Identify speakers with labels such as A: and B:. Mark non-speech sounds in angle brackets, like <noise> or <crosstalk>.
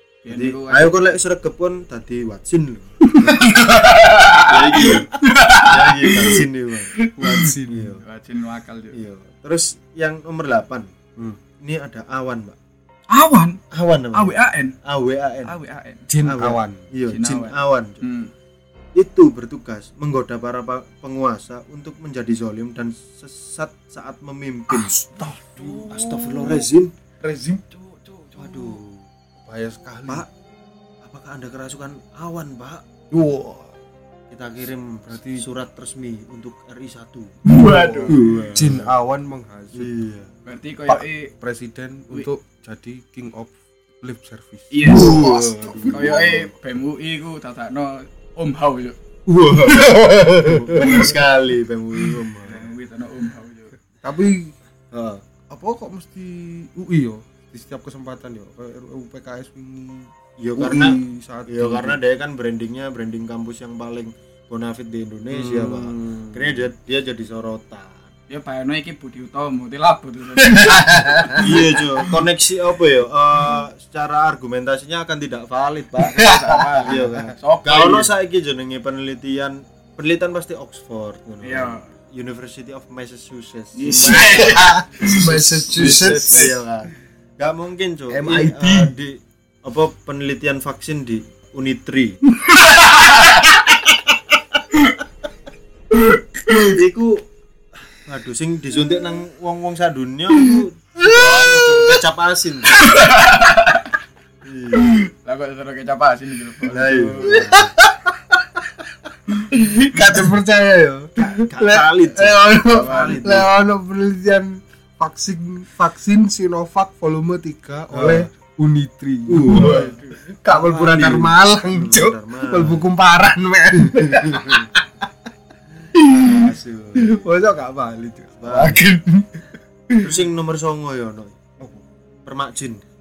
A: Jadi
B: Jadi
A: ayo kon lek sregep kon dadi Watsin lho. Ya iki. Ya iki Watsin iki, Bang.
C: Watsin.
A: Iya.
B: Watsin wakal juga.
A: Iya. Terus yang nomor 8.
C: Hmm.
A: Ini ada awan, Mbak.
B: Awan.
A: Awan namanya.
B: AWAN.
A: AWAN.
B: AWAN.
C: Jin
A: Awan.
C: awan.
A: Iya,
B: Jin awan.
A: awan.
B: Hmm.
A: Itu bertugas menggoda para pa- penguasa untuk menjadi zolim dan sesat saat memimpin.
B: Astaga.
A: Astagfirullahaladzim.
C: Rezim.
B: Cuk, cuk, cuk.
A: Waduh,
C: Bahaya sekali.
A: Pak. Apakah Anda kerasukan awan, Pak?
C: Wah.
A: Kita kirim berarti surat resmi untuk RI1.
B: Waduh.
C: Jin awan menghasut
A: Iya.
B: Berarti e
C: presiden
B: Wih.
C: untuk jadi king of lip service.
B: Yes.
A: Waduh.
B: Koyo e BMUI ku dadakno Om Hao yo.
A: Benar sekali PMUI Om.
B: BMUI dadakno Om Hao yo.
C: Tapi
A: Heeh.
C: apa kok mesti UI yo di setiap kesempatan yo kayak RUU PKS ini
A: Ya
C: UI
A: karena
C: saat
A: ya karena dia kan brandingnya branding kampus yang paling bonafit di Indonesia,
C: Hmm.
A: Pak. Akhirnya dia, dia jadi sorotan.
B: Ya bayangno iki Budi Utomo dilabut. <laughs>
A: iya Jo, koneksi apa ya? Eh, secara argumentasinya akan tidak valid pak. <laughs> iya kan. Gak
B: iki?
A: ono saiki jenenge penelitian, penelitian pasti Oxford. ngono.
B: Iya.
A: University of Massachusetts. <laughs>
C: Massachusetts
A: Iya kan. Gak mungkin Jo.
C: MIT.
A: Ini, eh, di apa penelitian vaksin di Unitri. Iku aduh sing disuntik nang wong-wong sadunya iku kecap asin. Iya.
B: Lah Lah kok terus kecap asin iki lho.
A: Lah iya.
C: Gak percaya ya.
A: Gak valid.
C: ono penelitian vaksin vaksin Sinovac volume 3 oleh Unitri.
A: Wah.
C: Kak radar Malang, Cuk. Mlebu kumparan, men. Masa gak valid, Cuk.
A: Valid. Terus yang nomor songo ya ono. Permak jin.